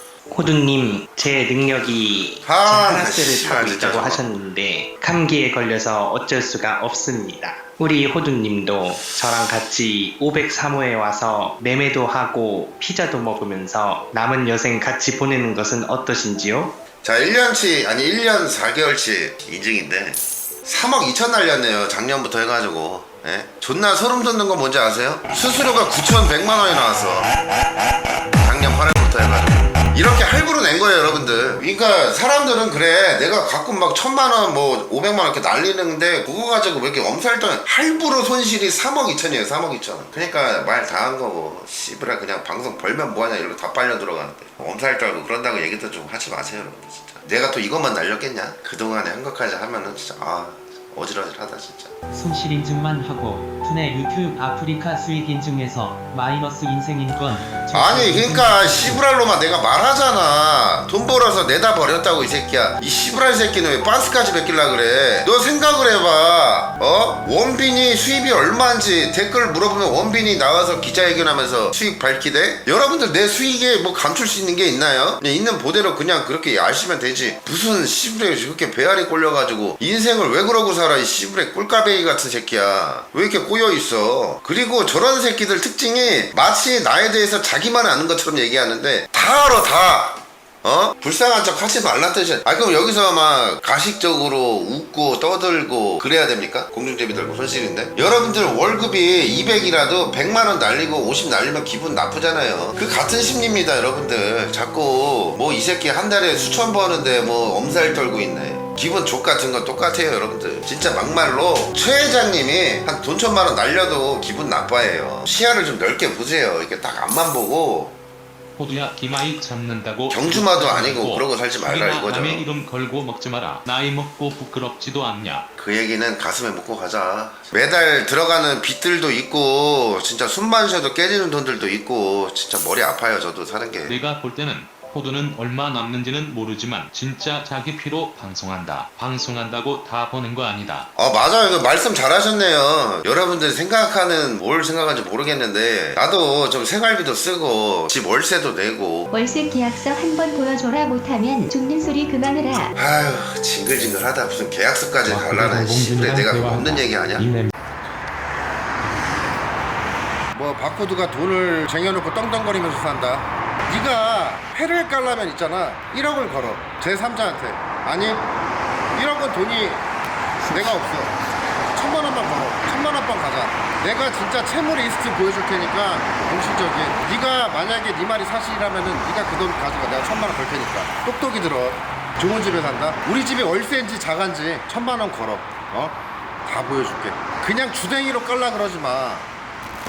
호두님, 제 능력이 아, 제 하나스를 씨발, 타고 진짜 있다고 저거. 하셨는데 감기에 걸려서 어쩔 수가 없습니다. 우리 호두님도 저랑 같이 503호에 와서 매매도 하고 피자도 먹으면서 남은 여생 같이 보내는 것은 어떠신지요? 자 1년치 아니 1년 4개월치 인증인데 3억 2천 날렸네요 작년부터 해가지고 예? 존나 소름 돋는 거 뭔지 아세요? 수수료가 9,100만 원이 나왔어 작년 8월부터 해가지고 이렇게 할부로 낸 거예요 여러분들. 그러니까 사람들은 그래 내가 가끔 막 천만 원뭐 500만 원 이렇게 날리는데 그거 가지고 왜 이렇게 엄살떨 할부로 손실이 3억 2천이에요 3억 2천. 그러니까 말 다 한 거고 씨부라 그냥 방송 벌면 뭐하냐 이러고 다 빨려 들어가는데. 엄살 떨고 그런다고 얘기도 좀 하지 마세요 여러분들 진짜. 내가 또 이것만 날렸겠냐? 그동안에 한 것까지 하면은 진짜 아 어지러지하다 진짜. 손실 인증만 하고 툰의 유튜브 아프리카 수익 인증에서 마이너스 인생 인권 아니 그러니까 시브랄로만 내가 말하잖아. 돈 벌어서 내다 버렸다고 이 새끼야. 이 시브랄 새끼는 왜 빤스까지 베낄라 그래? 너 생각을 해봐. 어? 원빈이 수입이 얼마인지 댓글 물어보면 원빈이 나와서 기자회견하면서 수익 밝히대 여러분들 내 수익에 뭐 감출 수 있는 게 있나요? 있는 보대로 그냥 그렇게 아시면 되지. 무슨 시브레 그렇게 배알이 꼴려가지고 인생을 왜 그러고 살아 이 시브레 꿀까베기 같은 새끼야. 왜 이렇게 꼬여 있어 그리고 저런 새끼들 특징이 마치 나에 대해서 자기만 아는 것처럼 얘기하는데 다 알아 다 어? 불쌍한 척 하지 말란 뜻이야. 아, 그럼 여기서 막 가식적으로 웃고 떠들고 그래야 됩니까? 공중제비 들고 손실인데? 여러분들 월급이 200이라도 100만원 날리고 50 날리면 기분 나쁘잖아요. 그 같은 심리입니다, 여러분들. 자꾸 뭐 이 새끼 한 달에 수천 버는데 뭐 엄살 떨고 있네. 기분 족 같은 건 똑같아요, 여러분들. 진짜 막말로 최 회장님이 한 돈 천만 원 날려도 기분 나빠해요. 시야를 좀 넓게 보세요. 이렇게 딱 앞만 보고 호두야 기마이 잡는다고 경주마도 아니고 그러고 살지 말라 이거죠. 남의 이름 걸고 먹지 마라 나이 먹고 부끄럽지도 않냐 그 얘기는 가슴에 묻고 가자. 매달 들어가는 빚들도 있고, 진짜 숨만 쉬어도 깨지는 돈들도 있고, 진짜 머리 아파요, 저도 사는 게. 내가 볼 때는 호두는 얼마 남는지는 모르지만 진짜 자기 피로 방송한다 방송한다고 다 버는 거 아니다 아, 맞아요. 그 말씀 잘 하셨네요. 여러분들 생각하는 뭘 생각하는지 모르겠는데, 나도 좀 생활비도 쓰고, 집 월세도 내고, 월세 계약서 한 번 보여줘라 못하면 죽는 소리 그만해라. 아휴, 징글징글하다. 무슨 계약서까지 달라는 씨부레 내가 없는 얘기 아니야? 뭐 바코드가 돈을 쟁여놓고 떵떵거리면서 산다. 네가 회를 깔라면 있잖아. 1억을 걸어. 제 3자한테. 아니 1억은 돈이 내가 없어. 천만 원만 걸어. 천만 원만 가자. 내가 진짜 채무 리스트 보여줄 테니까 공식적인. 네가 만약에 네 말이 사실이라면은 네가 그 돈 가져가. 내가 천만 원 걸 테니까. 똑똑히 들어. 좋은 집에 산다. 우리 집이 월세인지 자간지 천만 원 걸어. 어? 다 보여줄게. 그냥 주댕이로 깔라 그러지 마.